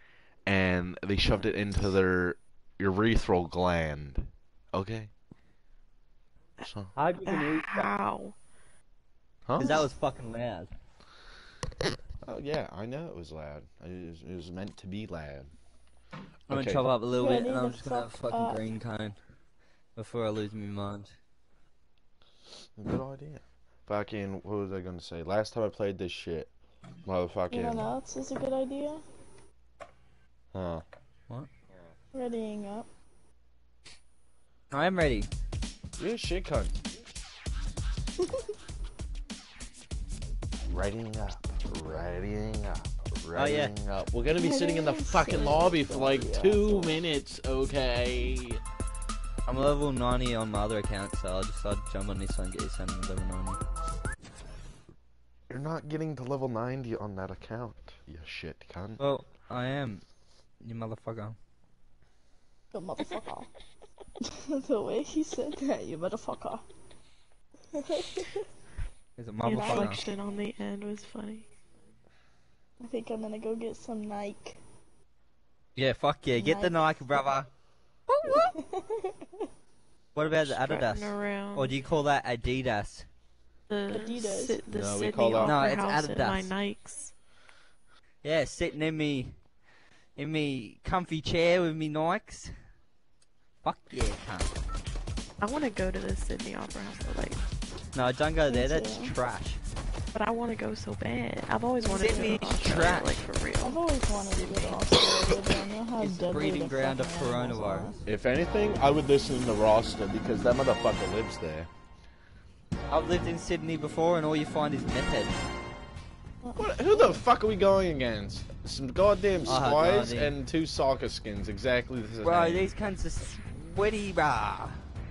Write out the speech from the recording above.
and they shoved it into their urethral gland. Okay. So, How do you believe that? How? huh? Because that was fucking loud. Oh yeah, I know it was loud. It was, it was meant to be loud. I'm gonna Okay. chop up a little Yeah, bit and I'm just gonna have a fucking up. green cone before I lose my mind. Good idea. Fucking, what was I gonna say? Last time I played this shit, You know motherfucking. what else is a good idea? Huh. What? Readying up. I am ready. You're a shit cunt. Writing up. Writing up. Oh, yeah. Writing up. We're gonna be sitting in the fucking lobby for like two minutes, okay? I'm level 90 on my other account, so I'll just I'll jump on this one and get you some level 90. You're not getting to level 90 on that account, you shit cunt. Well, I am. You motherfucker. The motherfucker. the way he said that, you motherfucker. Is a The motherfucker. inflection on the end was funny. I think I'm gonna go get some Nike. Yeah, fuck yeah. Get the Nike, brother. What about the Adidas? around. Or do you call that Adidas? the Adidas. Sit, the No, we Sydney call that- No, it's House in my Adidas. Nikes. Yeah, sitting in me, in me comfy chair with me Nikes. Fuck yeah, cunt. I want to go to the Sydney Opera House, but like, No, don't go there. That's trash. But I want to go so bad. I've always wanted to Sydney's go to Australia, trash. like for real. I've always wanted to go to Australia, but I know how It's deadly breeding ground of fucking animals are. coronavirus. If anything, I would listen to Rasta because that motherfucker lives there. I've lived in Sydney before, and all you find is meth heads. What, who the fuck are we going against? Some goddamn I have no spies and two soccer skins, exactly the same. Bro, these cunts are sweaty, brah.